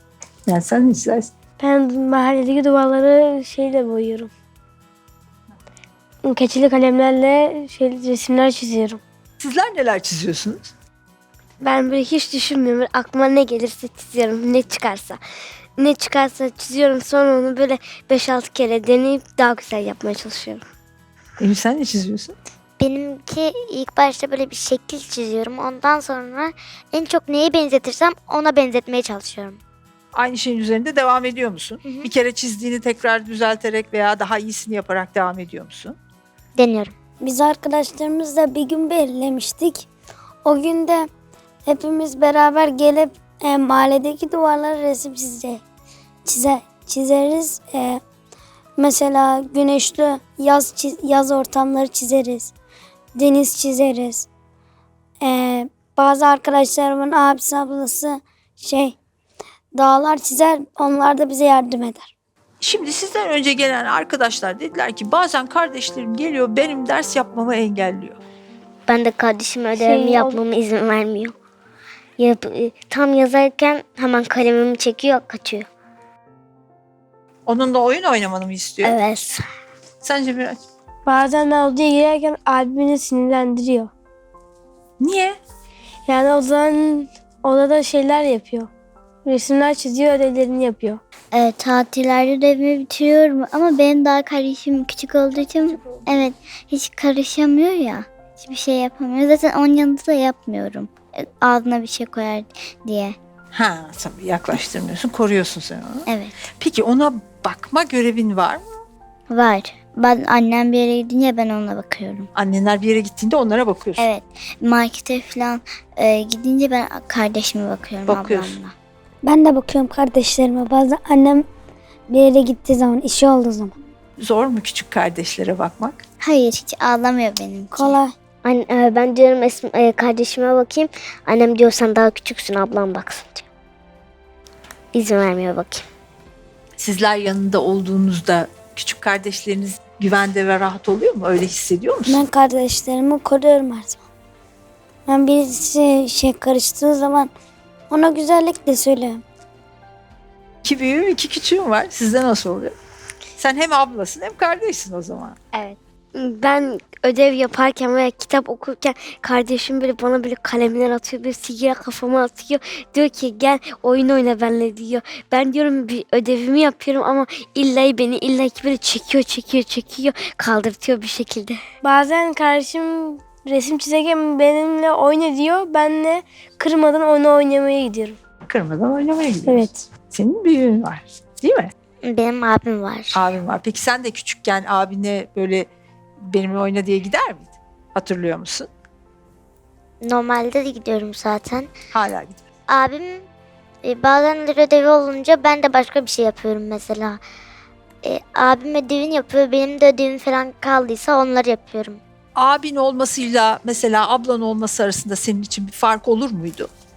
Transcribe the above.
Yani sen ne çizersin? Ben mahalledeki duvarları şeyle boyuyorum. Keçeli kalemlerle şey, resimler çiziyorum. Sizler neler çiziyorsunuz? Ben böyle hiç düşünmüyorum. Böyle Aklıma ne gelirse çiziyorum. Ne çıkarsa. Ne çıkarsa çiziyorum. Sonra onu böyle 5-6 kere deneyip daha güzel yapmaya çalışıyorum. Emir sen ne çiziyorsun? Benimki ilk başta böyle bir şekil çiziyorum. Ondan sonra en çok neye benzetirsem ona benzetmeye çalışıyorum. Aynı şeyin üzerinde devam ediyor musun? Bir kere çizdiğini tekrar düzelterek veya daha iyisini yaparak devam ediyor musun? Deniyorum. Biz arkadaşlarımızla bir gün belirlemiştik. O gün de hepimiz beraber gelip e, mahalledeki duvarlara resim çize, çize, çizeriz. E, mesela güneşli yaz çiz- yaz ortamları çizeriz. Deniz çizeriz. E, bazı arkadaşlarımın abisi ablası şey dağlar çizer. Onlar da bize yardım eder. Şimdi sizden önce gelen arkadaşlar dediler ki bazen kardeşlerim geliyor benim ders yapmamı engelliyor. Ben de kardeşim ödevimi Şey, yapmama izin vermiyor. Yap, e, tam yazarken hemen kalemimi çekiyor, kaçıyor. Onunla oyun oynamanı mı istiyor? Evet. Sence biraz Bazen ben odaya girerken abimini sinirlendiriyor. niye? Yani o zaman odada şeyler yapıyor. Resimler çiziyor, ödevlerini yapıyor. Evet, tatillerde ödevimi bitiriyorum ama benim daha kardeşim küçük olduğu için evet hiç karışamıyor ya. Hiçbir şey yapamıyor. Zaten onun yanında da yapmıyorum. Ağzına bir şey koyar diye. Ha tabii yaklaştırmıyorsun koruyorsun sen onu. Evet. Peki ona bakma görevin var mı? Var. Ben annem bir yere gidince ben ona bakıyorum. Annenler bir yere gittiğinde onlara bakıyorsun. Evet. Markete falan e, gidince ben kardeşime bakıyorum Bakıyorsun. ablamla. Ben de bakıyorum kardeşlerime. Bazen annem bir yere gittiği zaman, işi olduğu zaman. Zor mu küçük kardeşlere bakmak? Hayır hiç ağlamıyor benimki. Kolay. Anne, e, ben diyorum Esm- e, kardeşime bakayım. Annem diyor sen daha küçüksün ablam baksın diyor. İzin vermiyor bakayım. Sizler yanında olduğunuzda küçük kardeşleriniz güvende ve rahat oluyor mu? Öyle hissediyor musun? Ben kardeşlerimi koruyorum her zaman. Ben birisi şey karıştığı zaman ona güzellikle söylüyorum. İki büyüğüm iki küçüğüm var. Sizde nasıl oluyor? Sen hem ablasın hem kardeşsin o zaman. Ben ödev yaparken veya kitap okurken kardeşim böyle bana böyle kalemler atıyor. Bir sigara kafama atıyor. Diyor ki gel oyun oyna benimle diyor. Ben diyorum bir ödevimi yapıyorum ama illa beni illa ki böyle çekiyor çekiyor çekiyor. Kaldırtıyor bir şekilde. Bazen kardeşim resim çizerken benimle oyna diyor. Ben de kırmadan onu oynamaya gidiyorum. Kırmadan oynamaya gidiyorsun. Evet. Senin büyüğün var. Değil mi? Benim abim var. Abin var. Peki sen de küçükken abine böyle benimle oyna diye gider miydin? Hatırlıyor musun? Normalde de gidiyorum zaten. Hala gider. Abim e, bazenleri ödevi olunca ben de başka bir şey yapıyorum mesela. E, abim ödevini yapıyor. Benim de ödevim falan kaldıysa onları yapıyorum. Abin olmasıyla mesela ablan olması arasında senin için bir fark olur muydu?